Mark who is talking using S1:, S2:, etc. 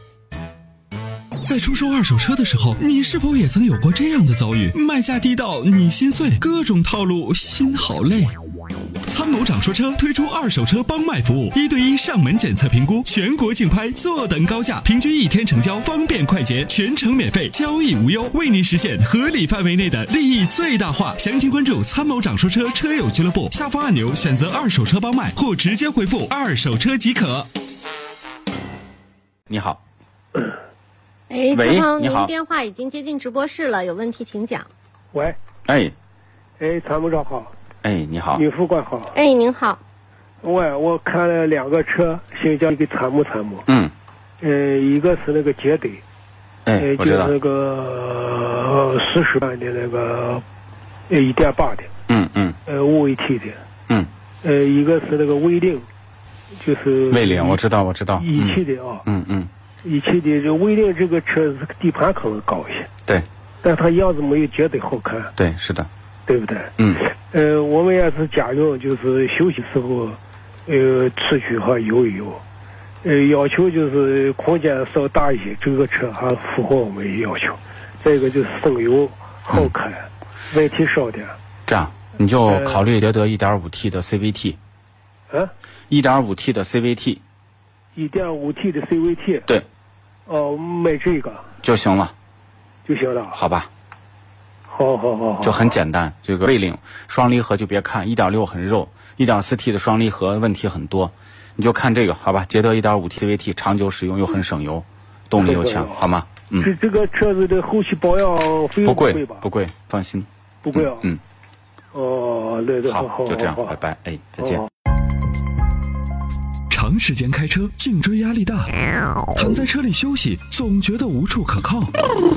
S1: 在出售二手车的时候，你是否也曾有过这样的遭遇？卖价低到你心碎，各种套路，心好累。参谋长说车推出二手车帮卖服务，一对一上门检测评估，全国竞拍，坐等高价，平均一天成交，方便快捷，全程免费，交易无忧，为您实现合理范围内的利益最大化。详情关注参谋长说车车友俱乐部下方按钮，选择二手车帮卖，或直接回复二手车即可。”。
S2: 你好，
S3: 哎，
S2: 喂
S3: 陈鹏，
S2: 你
S3: 您
S2: 好
S3: 电话已经接进直播室了，有问题请讲。
S4: 喂，
S2: 哎
S4: 哎，参谋长好，
S2: 哎，你好，
S4: 女副官好。
S3: 哎，您好，
S4: 喂，我看了两个车，想叫你给参谋参谋。
S2: 嗯，
S4: 呃，一个是那个捷德，
S2: 哎
S4: 呃，，
S2: 我
S4: 就是
S2: 知道，
S4: 那个四十万的那个，呃，一点八的，
S2: 嗯嗯
S4: 呃，五 AT 的。
S2: 嗯，
S4: 呃，一个是那个威凌，就是
S2: 魏领，我知道，我知道，
S4: 一汽
S2: 嗯
S4: 的啊，
S2: 嗯嗯，
S4: 一汽的这威凌这个车是底盘可能高一些，
S2: 对
S4: 但它样子没有捷德好看，
S2: 对是的，
S4: 对不对？
S2: 嗯
S4: 呃，我们也是家用，就是休息时候，呃，出去哈游一游。呃，要求就是空间稍大一些，这个车还符合我们要求。再一个就是省油、好开，
S2: 嗯
S4: 问题少点。
S2: 这样你就考虑捷德 1.5T 的 CVT，
S4: 啊，
S2: 1.5T 的 CVT，
S4: 一点五 T 的 CVT
S2: 对
S4: 哦，买这个
S2: 就行了，
S4: 就行了。
S2: 好吧？
S4: 好好好好，
S2: 就很简单。这个魏领双离合就别看，一点六很肉，一点四 T 的双离合问题很多，你就看这个好吧？捷德一点五 T CVT 长久使用又很省油，动力又强，好吗？嗯，
S4: 这这个车子的后期保养费
S2: 不
S4: 用
S2: 贵
S4: 贵吧？
S2: 不贵，放心。
S4: 不贵啊。
S2: 嗯，
S4: 哦，对对，好
S2: 好，
S4: 好
S2: 就这样，
S4: 好好
S2: 拜拜，哎，再见
S4: 好。
S1: 长时间开车，颈椎压力大，躺在车里休息，总觉得无处可靠。